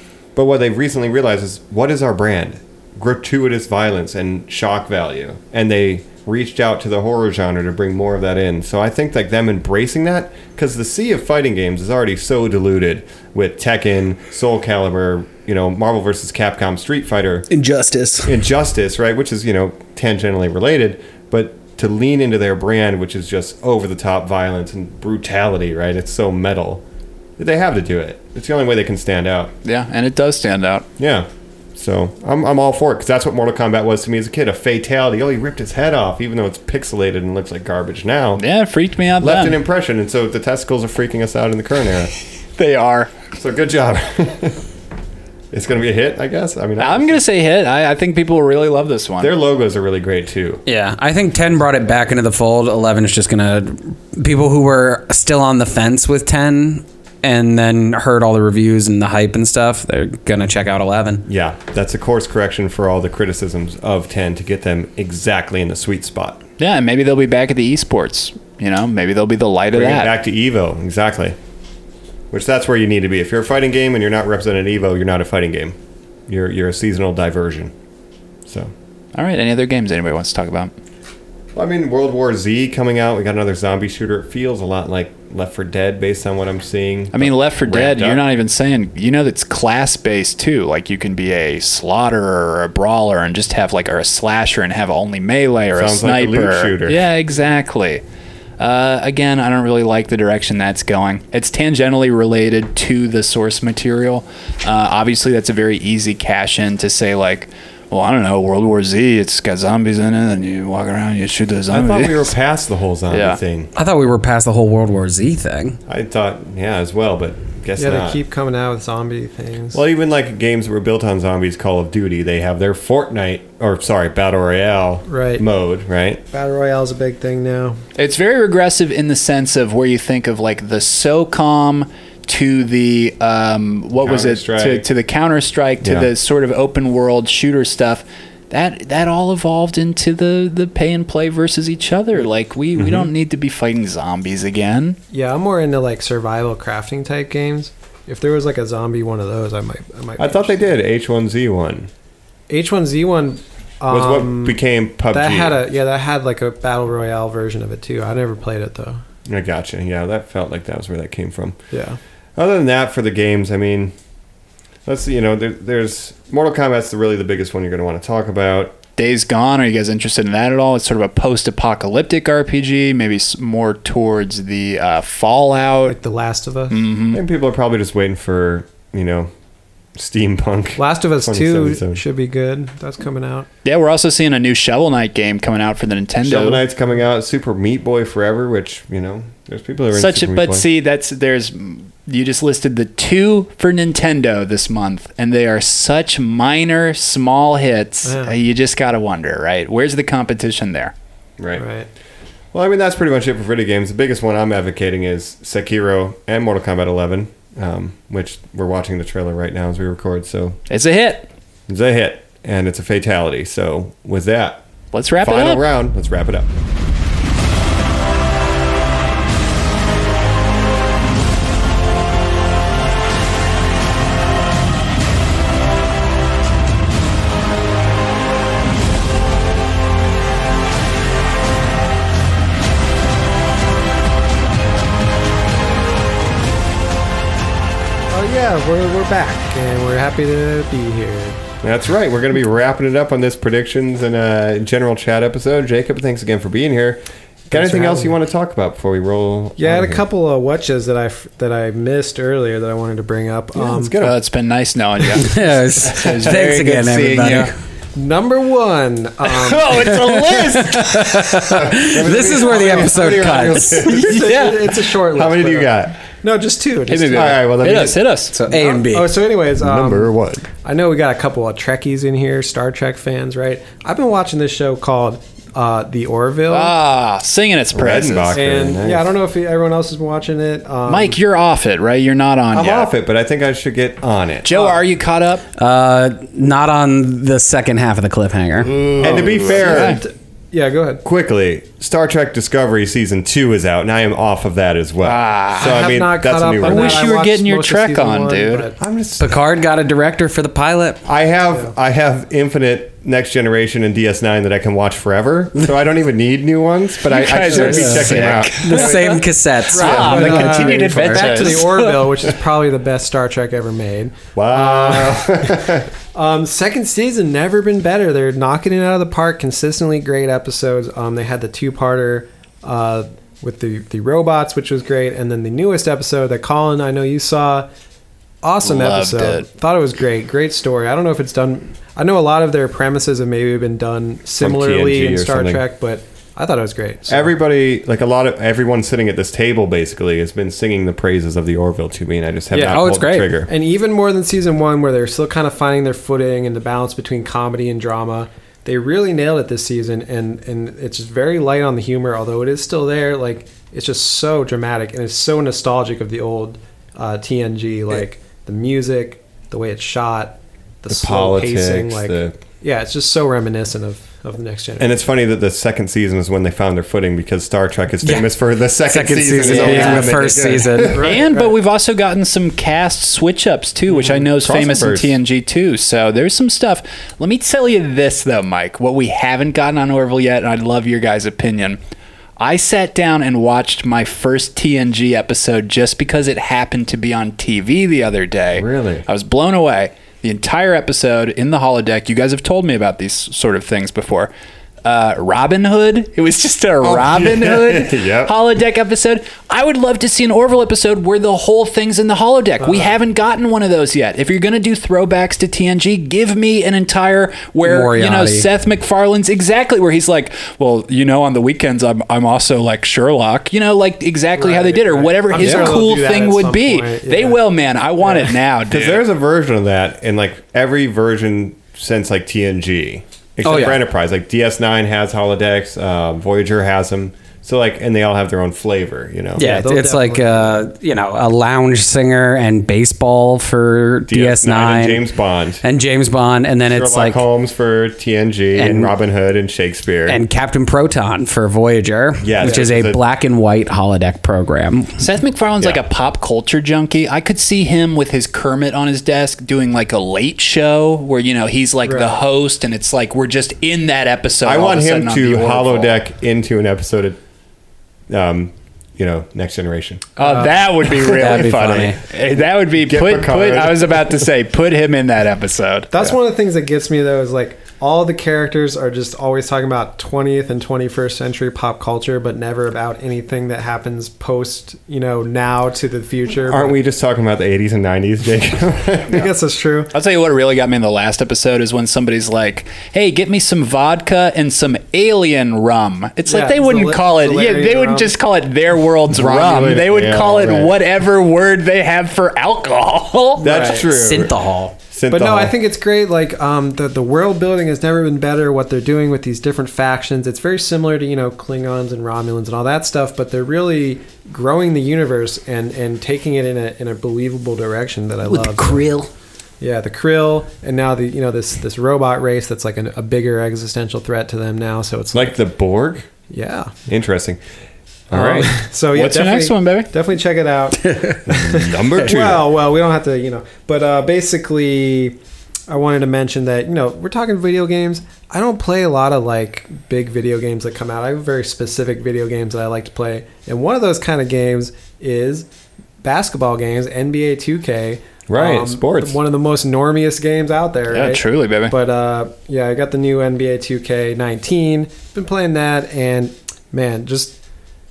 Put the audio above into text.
but what they've recently realized is what is our brand? Gratuitous violence and shock value, and they reached out to the horror genre to bring more of that in. So I think like them embracing that because the sea of fighting games is already so diluted with Tekken, Soul Calibur, you know, Marvel vs. Capcom, Street Fighter. Injustice. Injustice, right, which is you know tangentially related, but to lean into their brand, which is just over the top violence and brutality, right? It's so metal. They have to do it. It's the only way they can stand out. yeah, and it does stand out. Yeah. So I'm, I'm all for it because that's what Mortal Kombat was to me as a kid a fatality. Oh, he ripped his head off, even though it's pixelated and looks like garbage now. Yeah, it freaked me out. Left an then. impression, and so the testicles are freaking us out in the current era. they are. So good job. it's going to be a hit, I guess. I mean, I'm gonna say hit. I, I think people will really love this one. their logos are really great too. Yeah, I think 10 brought it back into the fold. 11 is just going to. People who were still on the fence with 10 and then heard all the reviews and the hype and stuff, they're going to check out 11. Yeah, that's a course correction for all the criticisms of 10 to get them exactly in the sweet spot. yeah, and maybe they'll be back at the esports. You know, maybe they'll be the light Bring of it that. back to Evo, exactly. Which that's where you need to be. If you're a fighting game and you're not represented at Evo, you're not a fighting game. You're you're a seasonal diversion. So, All right. Any other games anybody wants to talk about? well, I mean, World War Z coming out. We got another zombie shooter. It feels a lot like Left for Dead based on what I'm seeing. I mean, Left for Dead. Ramped You're up. not even saying. You know that's class based too. Like you can be a slaughterer or a brawler and just have like or a slasher and have only melee or a Sounds like a sniper. loot shooter. Yeah, exactly. Uh, again, I don't really like the direction that's going. It's tangentially related to the source material. Uh, obviously, that's a very easy cash in to say like. Well, I don't know. World War Z. It's got zombies in it, and you walk around, you shoot the I zombies. thought we were past the whole zombie Yeah. thing. I thought we were past the whole World War Z thing. I thought, yeah, as well, but guess Yeah, not. they keep coming out with zombie things. Well, even like games that were built on zombies, Call of Duty, they have their Fortnite or sorry, Battle Royale Right. mode, right? Battle Royale's a big thing now. It's very regressive in the sense of where you think of like the SOCOM to the um, what was it to, Counter-Strike. to the Counter Strike to Yeah. the sort of open world shooter stuff. That that all evolved into the the pay and play versus each Mm-hmm. other. Like we we don't need to be fighting zombies again. Yeah, I'm more into like survival crafting type games. If there was like a zombie one of those, I might. I might. I thought they did H1Z1 H1Z1 was um, what became PUBG. that had a yeah that had like a battle royale version of it too. I never played it though. I gotcha. Yeah, that felt like that was where that came from. Yeah. Other than that, for the games, I mean, let's you know, there, there's Mortal Kombat's the, really the biggest one you're going to want to talk about. Days Gone. Are you guys interested in that at all? It's sort of a post apocalyptic RPG, maybe s- more towards the uh, Fallout. Like The Last of Us. Mm. And people are probably just waiting for you know, steampunk. Last of Us 2 2077. should be good. That's coming out. Yeah, we're also seeing a new Shovel Knight game coming out for the Nintendo. Shovel Knight's coming out. Super Meat Boy Forever, which you know, there's people that are in such a, Super Meat but Boy. see that's there's you just listed the two for Nintendo this month and they are such minor small hits Yeah. uh, you just got to wonder right where's the competition there Right. Well, I mean, that's pretty much it for video games. The biggest one I'm advocating is Sekiro and Mortal Kombat 11, um, which we're watching the trailer right now as we record. So it's a hit it's a hit, and it's a fatality. So with that, let's wrap it final up round, let's wrap it up. Oh yeah, we're we're back and we're happy to be here. That's right. We're going to be wrapping it up on this predictions and uh, general chat episode. Jacob, thanks again for being here. Got anything for else having you me. want to talk about before we roll? Yeah, I out had of a here? couple of watches that I f- that I missed earlier that I wanted to bring up. Yeah, um, let's get 'em. well, Oh, it's been nice knowing you Yes. Thanks again, everybody. number one, um, oh it's a list This is where the episode cuts. it's, a, it's a short. How list, many do but, you uh, got? No, just two. Just hit, two. me, All baby. right, well, let hit me- us hit us So A and B. Oh, so anyways, um, one. I know we got a couple of Trekkies in here, Star Trek fans, right? I've been watching this show called uh, The Orville, ah singing its praises and Redenbach. Very nice. yeah, I don't know if everyone else has been watching it. Um, Mike you're off it right you're not on I'm yet off it, but I think I should get on it. Joe are you caught up Uh, not on the second half of the cliffhanger. And to be fair, yeah, go ahead. quickly, Star Trek Discovery season two is out, and I am off of that as well. Ah. so I have not caught up. I on release. wish that. you were watched getting your most of Trek season on, dude. but- I'm just. Picard got a director for the pilot. I have I have Infinite Next Generation and DS9 that I can watch forever, so I don't even need new ones. But I, I guys should are be checking them out. The same cassettes. Ah, but, the uh, continued adventures. Back to the Orville, which is probably the best Star Trek ever made. Wow, Um, second season never been better. They're knocking it out of the park. Consistently great episodes. Um, they had the two-parter uh, with the the robots, which was great, and then the newest episode that Colin, I know you saw. Awesome Loved episode. it. Thought it was great. Great story. I don't know if it's done. I know a lot of their premises have maybe been done similarly TNG in or Star something. Trek, but I thought it was great. So- everybody, like a lot of everyone sitting at this table, basically has been singing the praises of the Orville to me, and I just have Yeah. not Oh, pulled it's the great. trigger. And even more than season one, where they're still kind of finding their footing and the balance between comedy and drama, they really nailed it this season. And and it's just very light on the humor, although it is still there. Like it's just so dramatic and it's so nostalgic of the old uh, TNG, like the music, the way it's shot, the, slow politics, pacing, like the- yeah, it's just so reminiscent of of the next generation. And it's funny that the second season is when they found their footing because Star Trek is Yeah. famous for the second, Second season, season, is always yeah. when the they first get good. season. and but we've also gotten some cast switch ups too, which I Mm-hmm. know is famous in Crossovers. TNG too. So there's some stuff. Let me tell you this though, Mike, what we haven't gotten on Orville yet, and I'd love your guys' opinion. I sat down and watched my first TNG episode just because it happened to be on TV the other day. Really? I was blown away. The entire episode in the holodeck. You guys have told me about these sort of things before. Uh, Robin Hood. It was just a Robin Oh, yeah. Hood Yep. holodeck episode. I would love to see an Orville episode where the whole thing's in the holodeck. we Uh-huh. haven't gotten one of those yet. If you're gonna do throwbacks to TNG, give me an entire where you know Moriarty. Seth MacFarlane's exactly where he's like, well, you know, on the weekends I'm I'm also like Sherlock, you know, like exactly how they Right, did or right. whatever I'm his sure they'll cool do that thing at would some be. point, They yeah. will, man. I want it now, dude. Because there's a version of that in like every version since like TNG, except Oh, yeah. for Enterprise. Like DS9 has holodecks, uh, Voyager has them. So like, and they all have their own flavor, you know. Yeah, they'll it's like uh, you know a lounge singer and baseball for DS9, DS9 and James Bond. and James Bond, and then it's Sherlock like Holmes for TNG and, And- Robin Hood and Shakespeare. and Captain Proton for Voyager, Yes, which is a the- black and white holodeck program. Seth MacFarlane's like Yeah. a pop culture junkie. I could see him with his Kermit on his desk doing like a late show where you know he's like the host, and it's like we're just in that episode. I all want of a him sudden on to the Orville. holodeck into an episode of, um, you know, Next Generation. Oh, that would be really be funny. funny. Eh, That would be Get put, put. Picard. I was about to say put him in that episode. That's one of the things that gets me though is like all the characters are just always talking about 20th and 21st century pop culture, but never about anything that happens post, you know, now to the future. Aren't we just talking about the 80s and 90s, Jacob? I guess that's true. I'll tell you what really got me in the last episode is when somebody's like, "Hey, get me some vodka and some alien rum." It's like Yeah, they wouldn't Zala- call it. Yeah, Zalarian they wouldn't rum. just call it their world's rum. Romulan- They would yeah, call it right. whatever word they have for alcohol. That's Right. true. Synthahol. But no, Synthahol. I think it's great. Like um, the the world building has never been better. What they're doing with these different factions, it's very similar to you know Klingons and Romulans and all that stuff. But they're really growing the universe and and taking it in a in a believable direction that I love. krill. Yeah, the Krill, and now the you know this this robot race that's like an, a bigger existential threat to them now. So it's like like the Borg. yeah. Interesting. All Um, right, so yeah, What's your definitely- next one, baby? Definitely check it out. number two. Well, well, we don't have to, you know. But uh, basically, I wanted to mention that you know we're talking video games. I don't play a lot of like big video games that come out. I have very specific video games that I like to play, and one of those kind of games is basketball games, NBA 2K. Right, sports. Um, One of the most normiest games out there. Yeah, right? truly, baby. But uh, yeah, I got the new NBA 2K19. Been playing that, and man, just.